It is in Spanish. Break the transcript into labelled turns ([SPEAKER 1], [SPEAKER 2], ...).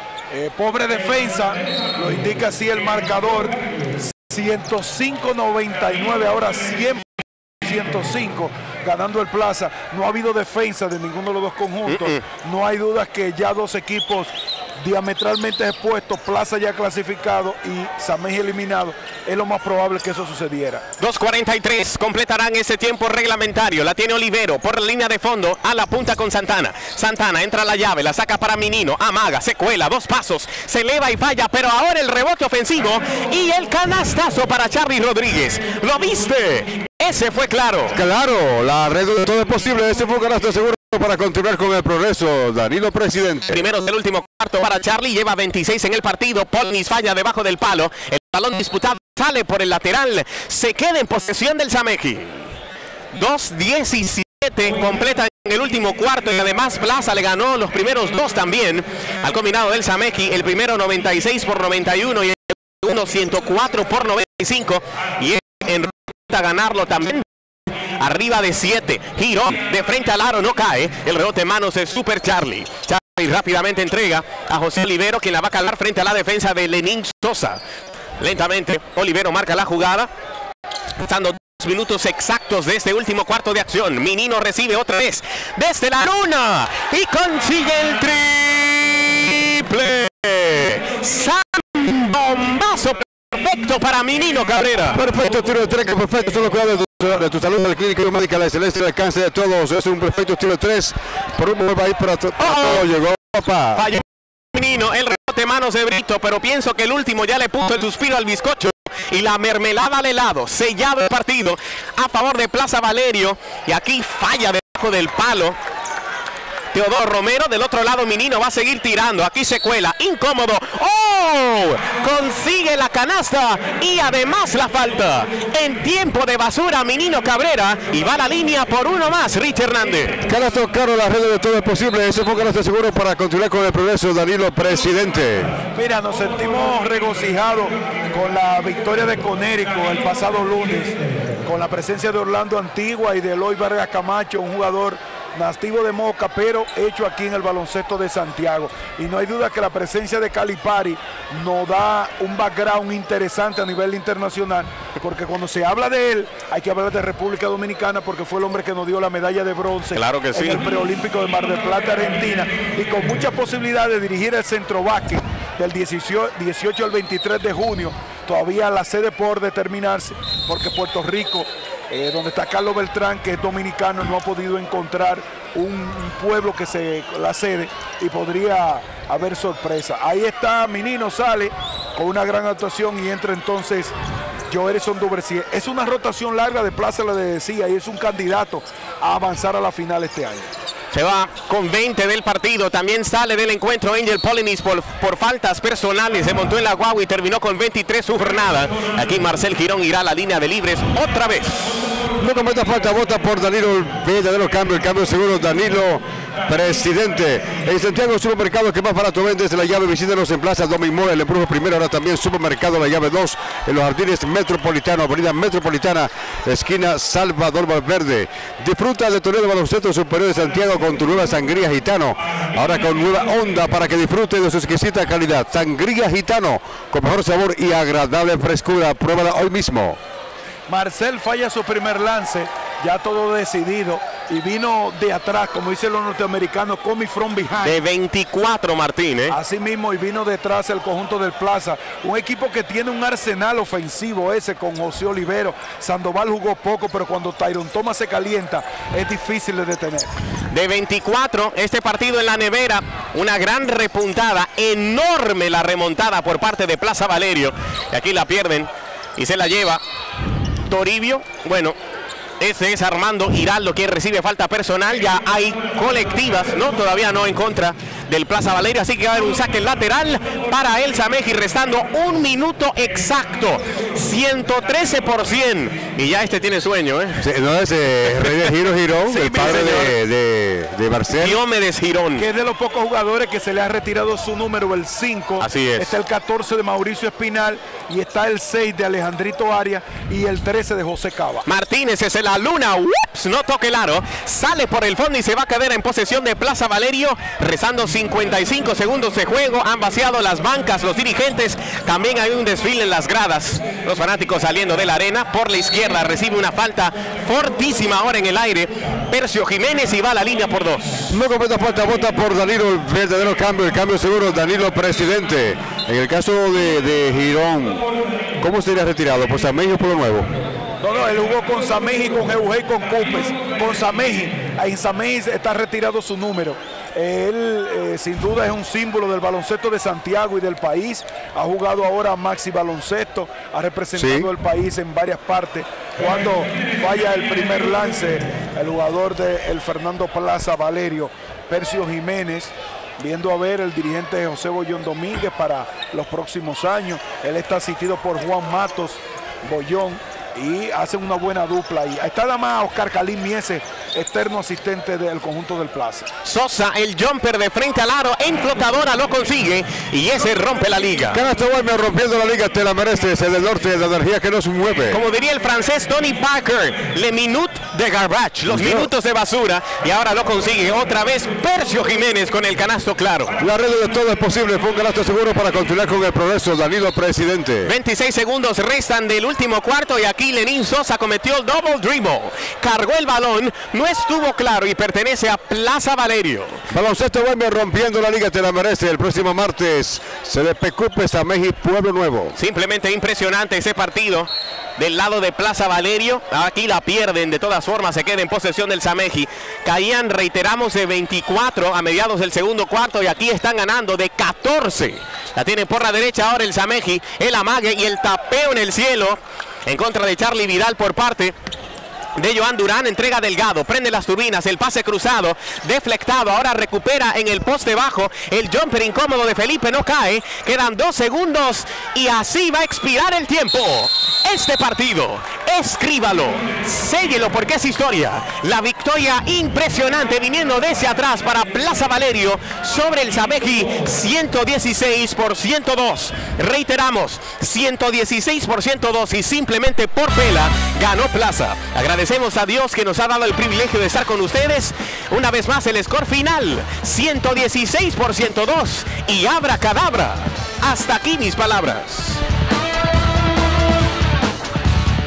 [SPEAKER 1] Eh, pobre defensa, lo indica así el marcador. 105-99, ahora 100 105 ganando el Plaza. No ha habido defensa de ninguno de los dos conjuntos. No hay dudas que ya dos equipos diametralmente expuestos, Plaza ya clasificado y Samej eliminado, es lo más probable que eso sucediera.
[SPEAKER 2] 2.43 completarán ese tiempo reglamentario. La tiene Olivero por la línea de fondo a la punta con Santana. Santana entra a la llave, la saca para Minino, amaga, se cuela, dos pasos, se eleva y falla, pero ahora el rebote ofensivo y el canastazo para Charlie Rodríguez. ¿Lo viste? Ese fue claro.
[SPEAKER 3] Claro, la red de todo es posible. Ese fue un canasto seguro para continuar con el progreso. Danilo Presidente.
[SPEAKER 2] Primero del último cuarto para Charlie. Lleva 26 en el partido. Polnis falla debajo del palo. El balón disputado sale por el lateral. Se queda en posesión del Sameji. 2-17 completa en el último cuarto y además Plaza le ganó los primeros dos también al combinado del Sameji. El primero 96 por 91 y el segundo 104 por 95. Y en ruta ganarlo también arriba de 7. Giro de frente al aro, no cae. El rebote en manos de Super Charlie. Charlie rápidamente entrega a José Olivero, quien la va a calar frente a la defensa de Lenín Sosa. Lentamente, Olivero marca la jugada. Estando dos minutos exactos de este último cuarto de acción. Minino recibe otra vez desde la luna y consigue el triple. Sam Bombazo perfecto para Minino Cabrera.
[SPEAKER 3] Perfecto tiro de tres, perfecto. Solo cuidado de tu, salud de la clínica biomédica, la excelencia al alcance de todos. Es un perfecto de tres por un buen país para, to para todo. Llegó papá.
[SPEAKER 2] Falló Minino, el rebote manos de Brito, pero pienso que el último ya le puso el suspiro al bizcocho y la mermelada al helado. Sellado el partido a favor de Plaza Valerio y aquí falla debajo del palo. Teodoro Romero, del otro lado Minino va a seguir tirando, aquí se cuela, incómodo, ¡oh! Consigue la canasta y además la falta. En tiempo de basura Minino Cabrera y va a la línea por uno más, Rich Hernández.
[SPEAKER 3] Canasto caro, la red de todo es posible. Ese fue canasto seguro para continuar con el progreso. Danilo, presidente.
[SPEAKER 1] Mira, nos sentimos regocijados con la victoria de Conérico el pasado lunes, con la presencia de Orlando Antigua y de Eloy Vargas Camacho, un jugador nativo de Moca, pero hecho aquí en el baloncesto de Santiago. Y no hay duda que la presencia de Calipari nos da un background interesante a nivel internacional, porque cuando se habla de él, hay que hablar de República Dominicana, porque fue el hombre que nos dio la medalla de bronce
[SPEAKER 2] Claro que sí.
[SPEAKER 1] en el preolímpico de Mar del Plata, Argentina, y con mucha posibilidad de dirigir el centro básquet del 18, 18 al 23 de junio. Todavía la sede por determinarse, porque Puerto Rico eh, donde está Carlos Beltrán, que es dominicano, no ha podido encontrar un, pueblo que se la sede y podría haber sorpresa. Ahí está Minino, sale con una gran actuación y entra entonces Joerson Duversier. Es una rotación larga de plaza, le decía, y es un candidato a avanzar a la final este año.
[SPEAKER 2] Se va con 20 del partido. También sale del encuentro Angel Polinis por, por faltas personales. Se montó en la guagua y terminó con 23 su jornada. Aquí Marcel Girón irá a la línea de libres otra vez.
[SPEAKER 3] No cometa falta, vota por Danilo, verdadero cambio, el cambio seguro, Danilo, presidente. En Santiago, supermercado que más barato vende es la llave, visítenos en Plaza Domingo, el Embrujo Primero, ahora también supermercado La Llave 2, en los jardines Metropolitano, avenida Metropolitana, esquina Salvador Valverde. Disfruta de Toledo Baloncesto Superior de Santiago con tu nueva sangría gitano, ahora con nueva onda para que disfrute de su exquisita calidad. Sangría gitano, con mejor sabor y agradable frescura, pruébala hoy mismo.
[SPEAKER 1] Marcel falla su primer lance, ya todo decidido y vino de atrás, como dicen los norteamericanos, coming from behind.
[SPEAKER 2] De 24 Martínez.
[SPEAKER 1] Así mismo y vino detrás el conjunto del Plaza, un equipo que tiene un arsenal ofensivo ese con José Olivero. Sandoval jugó poco, pero cuando Tyron Thomas se calienta es difícil de detener.
[SPEAKER 2] De 24, este partido en la nevera, una gran repuntada, enorme la remontada por parte de Plaza Valerio. Y aquí la pierden y se la lleva Toribio, bueno, ese es Armando Hiraldo quien recibe falta personal. Ya hay colectivas, ¿no? Todavía no en contra del Plaza Valeria. Así que va a haber un saque lateral para el Sameji, restando un minuto exacto. 113 por 100. Y ya este tiene sueño, ¿eh?
[SPEAKER 3] Sí, no es eh, Rey de Giro Girón,
[SPEAKER 1] Sí,
[SPEAKER 3] el padre de, de, de Marcel.
[SPEAKER 2] Diomedes Girón.
[SPEAKER 1] Que es de los pocos jugadores que se le ha retirado su número, el 5.
[SPEAKER 2] Así es.
[SPEAKER 1] Está el 14 de Mauricio Espinal y está el 6 de Alejandrito Arias y el 13 de José Cava.
[SPEAKER 2] Martínez es en la luna, ups, no toque el aro, sale por el fondo y se va a quedar en posesión de Plaza Valerio, rezando 55 segundos de juego, han vaciado las bancas, los dirigentes, también hay un desfile en las gradas, los fanáticos saliendo de la arena, por la izquierda recibe una falta fortísima ahora en el aire, Percio Jiménez y va a la línea por dos.
[SPEAKER 3] No completa falta, vota por Danilo, el verdadero cambio, el cambio seguro, Danilo presidente. En el caso de, de Girón, ¿cómo sería retirado? ¿Por Samejo o por lo nuevo?
[SPEAKER 1] No, no, él jugó con Sameji, con Eugei, con Cupes. Con Sameji, en Sameji está retirado su número. Él eh, sin duda es un símbolo del baloncesto de Santiago y del país. Ha jugado ahora Maxi Baloncesto, ha representado
[SPEAKER 3] Sí.
[SPEAKER 1] el país en varias partes. Cuando falla el primer lance, el jugador de el Fernando Plaza, Valerio, Percio Jiménez, viendo a ver el dirigente José Bollón Domínguez para los próximos años. Él está asistido por Juan Matos Bollón y hacen una buena dupla. Y ahí está nada más Oscar Calín Miese, externo asistente del conjunto del Plaza.
[SPEAKER 2] Sosa, el jumper de frente al aro, en flotadora lo consigue y ese rompe la liga.
[SPEAKER 3] Canasto Guayme rompiendo la liga, te la mereces, el del norte, la energía que nos mueve.
[SPEAKER 2] Como diría el francés Tony Parker, le minute de garbage, los
[SPEAKER 3] Dios.
[SPEAKER 2] minutos de basura. Y ahora lo consigue otra vez Percio Jiménez con el canasto claro.
[SPEAKER 3] La red de todo es posible, fue un canasto seguro para continuar con el progreso, Danilo presidente.
[SPEAKER 2] 26 segundos restan del último cuarto y aquí Lenín Sosa cometió el double dribble. Cargó el balón, no estuvo claro y pertenece a Plaza Valerio.
[SPEAKER 3] Baloncesto Guayme rompiendo la liga, te la merece. El próximo martes se le pecupe Sameji Pueblo Nuevo.
[SPEAKER 2] Simplemente impresionante ese partido del lado de Plaza Valerio. Aquí la pierden, de todas formas se queda en posesión del Sameji. Caían, reiteramos, de 24 a mediados del segundo cuarto y aquí están ganando de 14. La tiene por la derecha ahora el Sameji, el amague y el tapeo en el cielo en contra de Charlie Vidal por parte de Joan Durán, entrega Delgado, prende las turbinas, el pase cruzado, deflectado, ahora recupera en el poste bajo, el jumper incómodo de Felipe no cae, quedan dos segundos y así va a expirar el tiempo. Este partido, escríbalo, séllelo porque es historia. La victoria impresionante viniendo desde atrás para Plaza Valerio sobre el Sabeji 116 por 102. Reiteramos, 116 por 102 y simplemente por pela ganó Plaza. Agradecemos a Dios que nos ha dado el privilegio de estar con ustedes. Una vez más el score final, 116 por 102 y abra cadabra. Hasta aquí mis palabras.